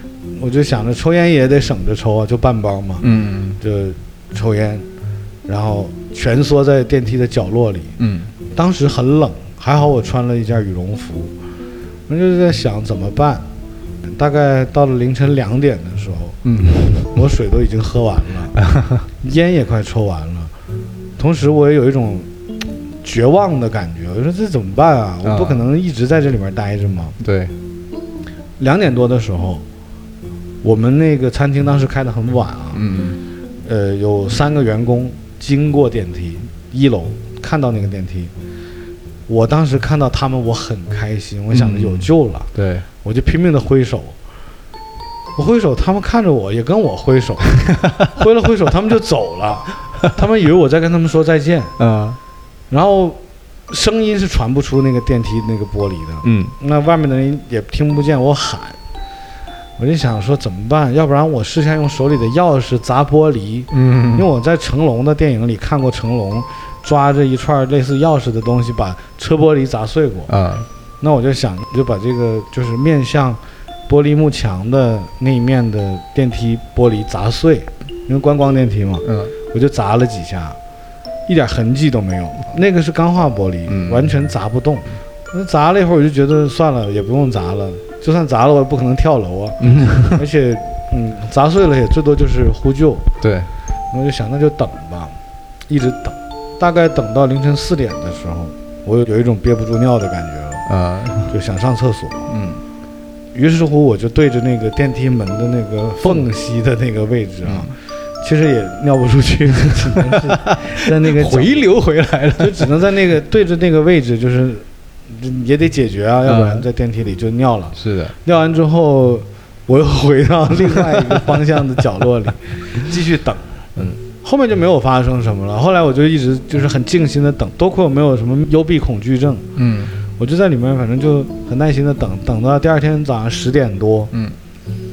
我就想着抽烟也得省着抽啊，就半包嘛，嗯就抽烟，然后蜷缩在电梯的角落里。嗯当时很冷，还好我穿了一件羽绒服。我就在想怎么办。大概到了凌晨两点的时候，嗯我水都已经喝完了，烟也快抽完了，同时我也有一种嘖绝望的感觉。我说这怎么办啊？我不可能一直在这里面待着嘛。对，两点多的时候，我们那个餐厅当时开得很晚啊，嗯呃，有三个员工经过电梯一楼，看到那个电梯，我当时看到他们，我很开心，我想着嗯有救了，对，我就拼命的挥手。我挥手，他们看着我，也跟我挥手，挥了挥手，他们就走了。他们以为我在跟他们说再见，啊然后声音是传不出那个电梯那个玻璃的，嗯那外面的人也听不见我喊，我就想说怎么办？要不然我试下用手里的钥匙砸玻璃，因嗯为我在成龙的电影里看过成龙抓着一串类似钥匙的东西把车玻璃砸碎过。啊那我就想就把这个就是面向玻璃幕墙的那一面的电梯玻璃砸碎，因为观光电梯嘛，嗯我就砸了几下，一点痕迹都没有。那个是钢化玻璃，嗯完全砸不动。那砸了一会儿，我就觉得算了，也不用砸了。就算砸了，我也不可能跳楼啊。嗯，而且，嗯，砸碎了也最多就是呼救。对，我就想，那就等吧，一直等，大概等到凌晨四点的时候，我有有一种憋不住尿的感觉了，啊就想上厕所。嗯于是乎，我就对着那个电梯门的那个缝隙的那个位置啊，其实也尿不出去，只能是在那 个角嗯回流回来了，就只能在那个对着那个位置，就是也得解决啊，要不然在电梯里就尿了。是的，尿完之后，我又回到另外一个方向的角落里， 继续等。嗯，后面就没有发生什么了。后来我就一直就是很静心的等，多亏我没有什么幽闭恐惧症，嗯我就在里面反正就很耐心的等，等到第二天早上十点多，嗯